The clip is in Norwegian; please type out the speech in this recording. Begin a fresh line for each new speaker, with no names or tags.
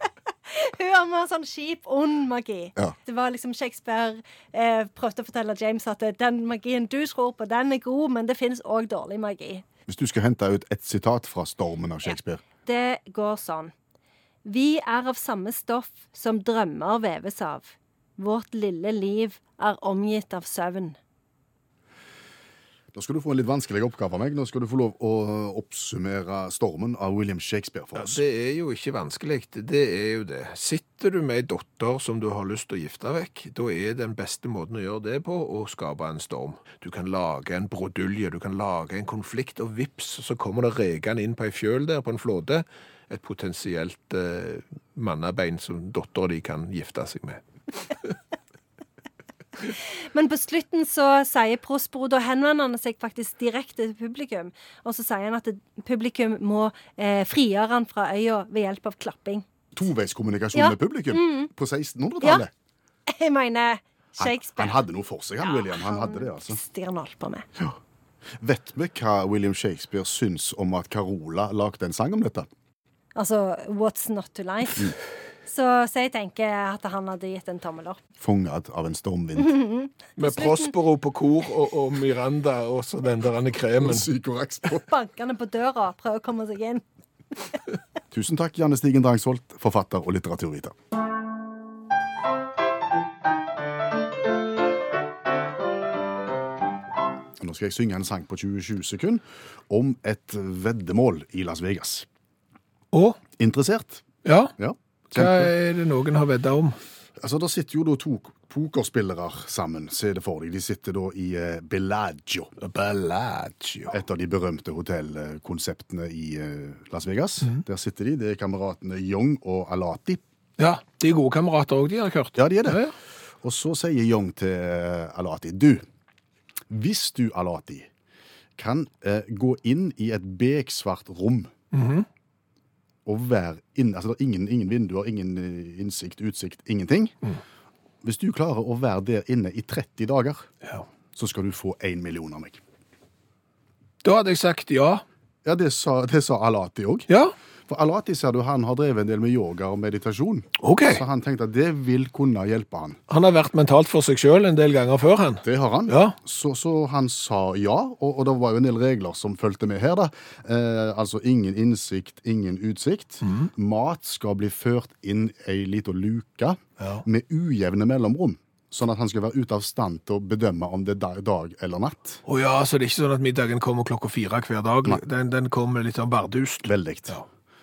Hun har mer sånn kjip, ond magi.
Ja.
Det var liksom Shakespeare eh, prøvde å fortelle James at eh, den magien du tror på, den er god, men det finnes òg dårlig magi.
Hvis du skal hente ut et sitat fra stormen av Shakespeare
Det går sånn. Vi er av samme stoff som drømmer veves av. Vårt lille liv er omgitt av søvn.
Da skal du få en litt vanskelig oppgave av meg. Nå skal du få lov å eh, oppsummere stormen av William Shakespeare for
Ja,
oss.
det er jo ikke vanskelig. Det er jo det. Sitter du med ei datter som du har lyst til å gifte vekk, da er den beste måten å gjøre det på å skape en storm. Du kan lage en brodulje, du kan lage en konflikt, og vips, så kommer det rekende inn på ei fjøl der, på en flåte. Et potensielt eh, mannabein som dattera di kan gifte seg med.
Men på slutten så sier Prospero, da henvender han seg faktisk direkte til publikum, og så sier han at det- publikum må eh, frigjøre han fra øya ved hjelp av klapping.
Toveiskommunikasjon
Ja. Mm.
med publikum på 1600-tallet.
Ja, jeg mener
Han,
Shakespeare.
han hadde noe for seg, han William. Han hadde det, altså.
visste han holdt på med.
Vet vi hva William Shakespeare syns om at Carola lagde en sang om dette?
Altså What's Not To Like.
Mm.
Så, så jeg tenker at han hadde gitt en tommel opp.
Fanget av en stormvind.
Med Prospero på kor og, og Miranda og så den der andre kremen.
Psykoraks på.
Bankende på døra, prøver å komme seg inn.
Tusen takk, Janne Stigen Drangsholt, forfatter og litteraturviter. Nå skal jeg synge en sang på 20-20 sekunder om et veddemål i Las Vegas.
Å?
Interessert?
Ja?
Ja.
Hva
Kjempe.
er det noen har vedda om?
Altså, Der sitter jo da to pokerspillere sammen, se det for deg. De sitter da i eh, Bellagio.
Bellagio.
Et av de berømte hotellkonseptene i eh, Las Vegas.
Mhm.
Der sitter de. Det er kameratene Young og Alati.
Ja, de er gode kamerater òg, de har jeg hørt.
Ja, de er det.
Ja, ja.
Og så sier Young til eh, Alati Du, hvis du, Alati, kan eh, gå inn i et beksvart rom å være inne. Altså, det er ingen, ingen vinduer, ingen eh, innsikt, utsikt, ingenting. Hvis du klarer å være der inne i 30 dager,
Ja.
så skal du få 1 million av meg.
Da hadde jeg sagt ja.
Ja, det sa, det sa Alati òg.
Ja,
For Alati ser du, han har drevet en del med yoga og meditasjon.
OK.
Så han tenkte at det vil kunne hjelpe han.
Han har vært mentalt for seg sjøl en del ganger før, han.
Det har han.
Ja.
Så, så han sa ja, og, og det var jo en del regler som fulgte med her. da. Eh, altså ingen innsikt, ingen utsikt.
Mhm.
Mat skal bli ført inn ei lita luke
Ja.
med ujevne mellomrom. Sånn at han skal være ute av stand til å bedømme om det er da- dag eller natt.
Å ja, så det er ikke sånn at middagen kommer klokka fire hver dag. Den, den kommer litt sånn bardust.
Veldig.